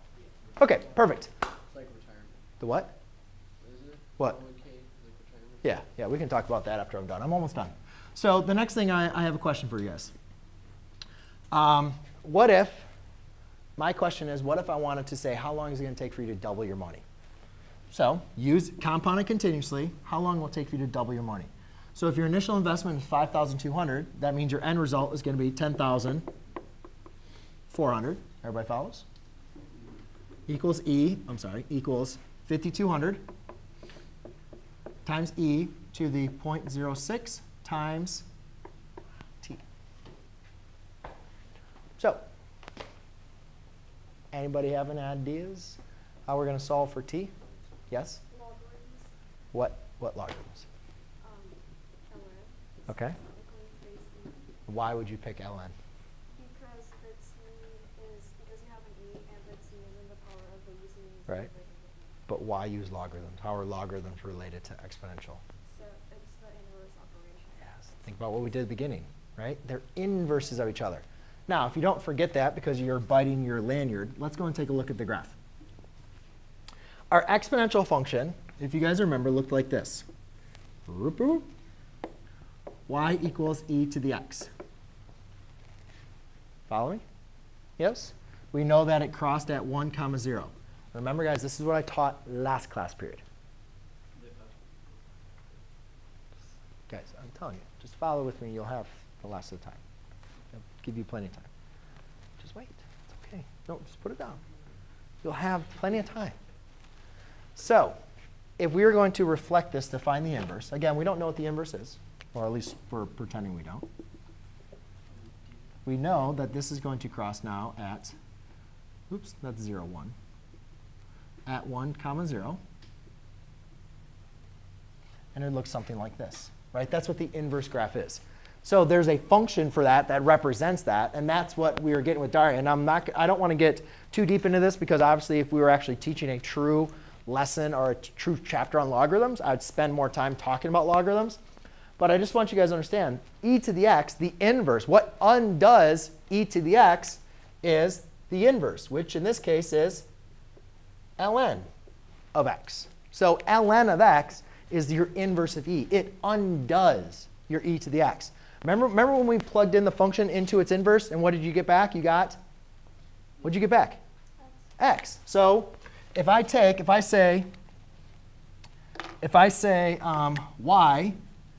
Okay, perfect. It's like retirement, The what? What? 401k, like retirement. Yeah, yeah, we can talk about that after I'm done. I'm almost done. So the next thing I, I have a question for you guys. Um, what if, my question is, what if I wanted to say, how long is it going to take for you to double your money? So use compound it continuously. How long will it take for you to double your money? So if your initial investment is 5,200, that means your end result is going to be 10,400. Everybody follows? Equals E, I'm sorry, equals 5,200 times e to the 0.06 times t. So, anybody have any ideas how we're going to solve for t? Yes? logarithms, What, what logarithms? um, ln, Okay. Why would you pick ln? because the t is, because you have an e and the t is in the power of the using Right. But why use logarithms? How are logarithms related to exponential? So it's the inverse operation. Yes. Think about what we did at the beginning, right? They're inverses of each other. Now, if you don't forget that because you're biting your lanyard, let's go and take a look at the graph. Our exponential function, if you guys remember, looked like this. Y equals e to the x. Follow me? Yes? We know that it crossed at 1 comma 0. Remember, guys, this is what I taught last class period. Guys, I'm telling you, just follow with me. You'll have the last of the time. I'll give you plenty of time. Just wait. It's okay. No, just put it down. You'll have plenty of time. So, if we were going to reflect this to find the inverse, again, we don't know what the inverse is, or at least we're pretending we don't. We know that this is going to cross now at, oops, that's 0, 1, at 1 comma 0 and it looks something like this, right? That's what the inverse graph is. So there's a function for that that represents that, and that's what we were getting with Daria. And I'm not, I don't want to get too deep into this because obviously if we were actually teaching a true lesson or a true chapter on logarithms, I'd spend more time talking about logarithms. But I just want you guys to understand, e to the x, the inverse, what undoes e to the x is the inverse, which in this case is ln of x. So ln of x is your inverse of e. It undoes your e to the x. Remember, remember when we plugged in the function into its inverse, and what did you get back? You got, what did you get back? x. So if I take, if I say, if I say um, y